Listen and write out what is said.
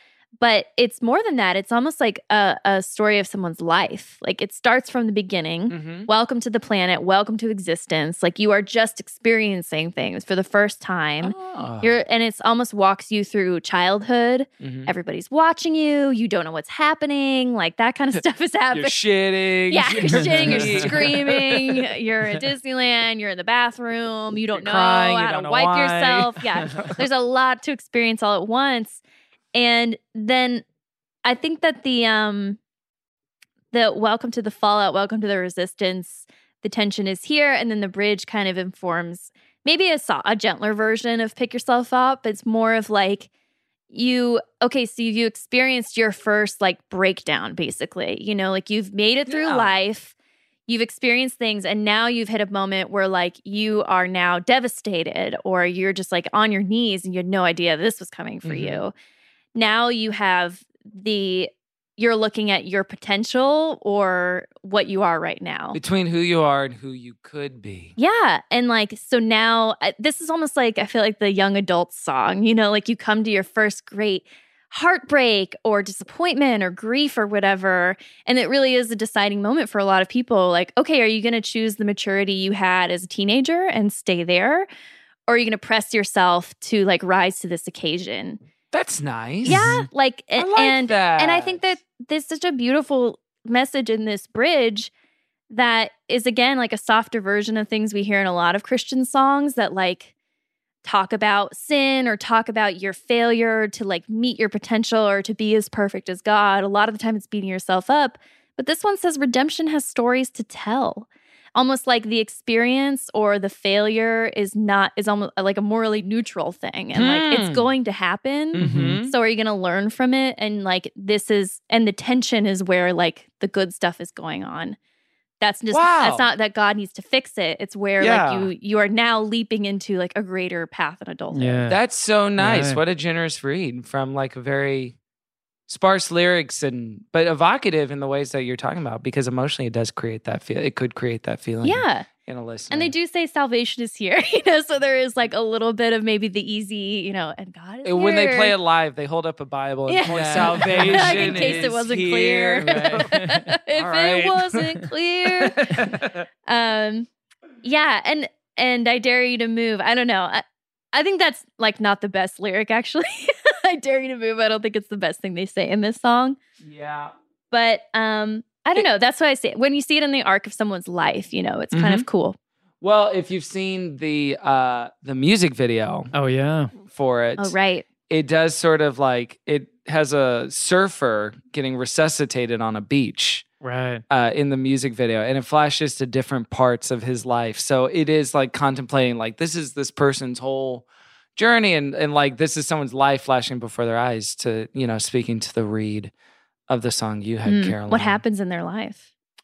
but it's more than that. It's almost like a, a story of someone's life. Like it starts from the Mm-hmm. beginning. Welcome to the planet. Welcome to existence. Like you are just experiencing things for the first time. Ah. You're and it's almost walks you through childhood. Mhm. Everybody's watching you. You don't know what's happening. Like that kind of stuff is happening. you're shitting. Yeah, you're shitting, you're peeing. screaming, you're at Disneyland, you're in the bathroom, you don't know crying, you how don't to know wipe why. yourself. Yeah, there's a lot to experience all at once. And then I think that the um the welcome to the fallout, welcome to the resistance, the tension is here, and then the bridge kind of informs maybe a so- a gentler version of pick yourself up. It's more of like you okay so you experienced your first like breakdown basically you know like you've made it through Yeah. life you've experienced things and now you've hit a moment where like you are now devastated or you're just like on your knees and you had no idea this was coming for you now you have the you're looking at your potential or what you are right now Between who you are and who you could be. yeah. And like, so now uh, this is almost like I feel like the young adult song, you know, like you come to your first great heartbreak or disappointment or grief or whatever. And it really is a deciding moment for a lot of people. Like, okay, are you going to choose the maturity you had as a teenager and stay there? Or are you going to press yourself to like rise to this occasion? That's nice. Yeah, like, a- like and and I that. think that there's such a beautiful message in this bridge that is again like a softer version of things we hear in a lot of Christian songs that like talk about sin or talk about your failure to like meet your potential or to be as perfect as God. A lot of the time it's beating yourself up, but this one says redemption has stories to tell. Almost like the experience or the failure is not is almost like a morally neutral thing and like Hmm. it's going to Mm-hmm. happen. Mhm. So are you going to learn from it and like this is and the tension is where like the good stuff is going on. That's just Wow. that's not that God needs to fix it. It's where Yeah. like you you are now leaping into like a greater path in adulthood. That's so nice. Right. What a generous read from like a very sparse lyrics and but evocative in the ways that you're talking about because emotionally it does create that feel it could create that feeling. yeah. In a listener. And they do say salvation is here, you know. So there is like a little bit of maybe the easy, you know, and God is And when they here. play it live, they hold up a Bible and Yeah. point Yeah. salvation. Like, in case it is wasn't here. clear. Right. if All it right. wasn't clear. um yeah, and and I dare you to move. I don't know. I, I think that's like not the best lyric actually. I dare you to move. I don't think it's the best thing they say in this song. yeah. But um, I don't know. That's why I say when you see it in the arc of someone's life, you know, it's kind of cool. Well, if you've seen the uh the music video. Oh yeah. For it. Oh, right. It does sort of like it has a surfer getting resuscitated on a beach. Right. Uh, in the music video, and it flashes to different parts of his life. So it is like contemplating, like this is this person's whole journey, and and like this is someone's life flashing before their eyes. To you know, speaking to the read of the song you had, Hmm, Caroline. What happens in their life?